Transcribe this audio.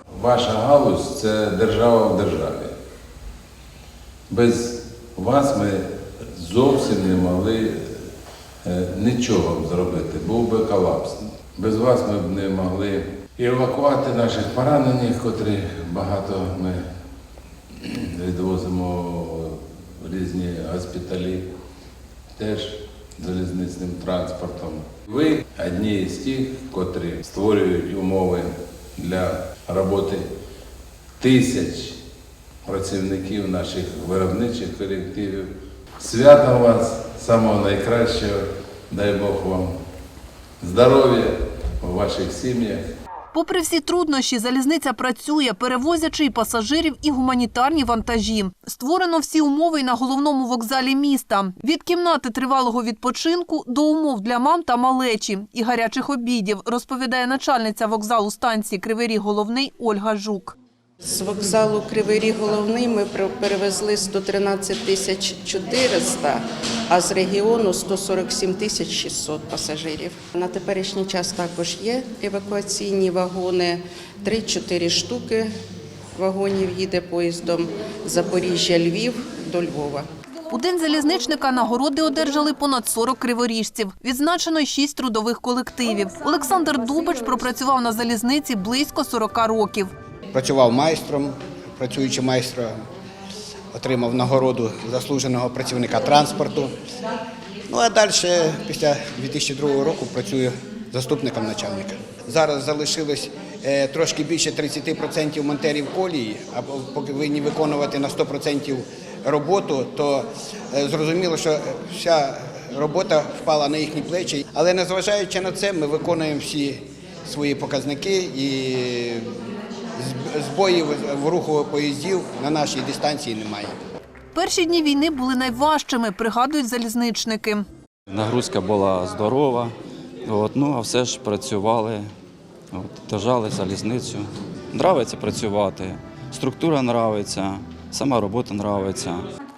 Ваша галузь це держава в державі. Без вас ми зовсім не могли е, нічого зробити, був би колапс. Без вас ми б не могли евакувати наших поранених, котрі багато ми відвозимо в різні госпіталі, теж залізничним транспортом. Ви одні з тих, котрі створюють умови для роботи тисяч працівників наших виробничих колективів. Святом вас, самого найкращого, дай Бог вам здоров'я у ваших сім'ях. Попри всі труднощі, залізниця працює, перевозячи і пасажирів, і гуманітарні вантажі. Створено всі умови й на головному вокзалі міста. Від кімнати тривалого відпочинку до умов для мам та малечі і гарячих обідів, розповідає начальниця вокзалу станції Кривий Ріг Головний Ольга Жук. З вокзалу Кривий Ріг головний ми перевезли 113 тисяч 400, а з регіону 147 тисяч 600 пасажирів. На теперішній час також є евакуаційні вагони, 3-4 штуки вагонів їде поїздом Запоріжжя-Львів до Львова. У день залізничника нагороди одержали понад 40 криворіжців. Відзначено 6 трудових колективів. Олександр Дубич пропрацював на залізниці близько 40 років. Працював майстром, працюючи майстром, отримав нагороду заслуженого працівника транспорту. Ну а далі, після 2002 року, працюю заступником начальника. Зараз залишилось е, трошки більше 30% монтерів колії, а повинні виконувати на 100% роботу, то е, зрозуміло, що вся робота впала на їхні плечі. Але незважаючи на це, ми виконуємо всі свої показники і збоїв в руху поїздів на нашій дистанції немає. Перші дні війни були найважчими, пригадують залізничники. Нагрузка була здорова, от, ну а все ж працювали, от, держали залізницю. Нравиться працювати, структура нравиться, сама робота нравиться.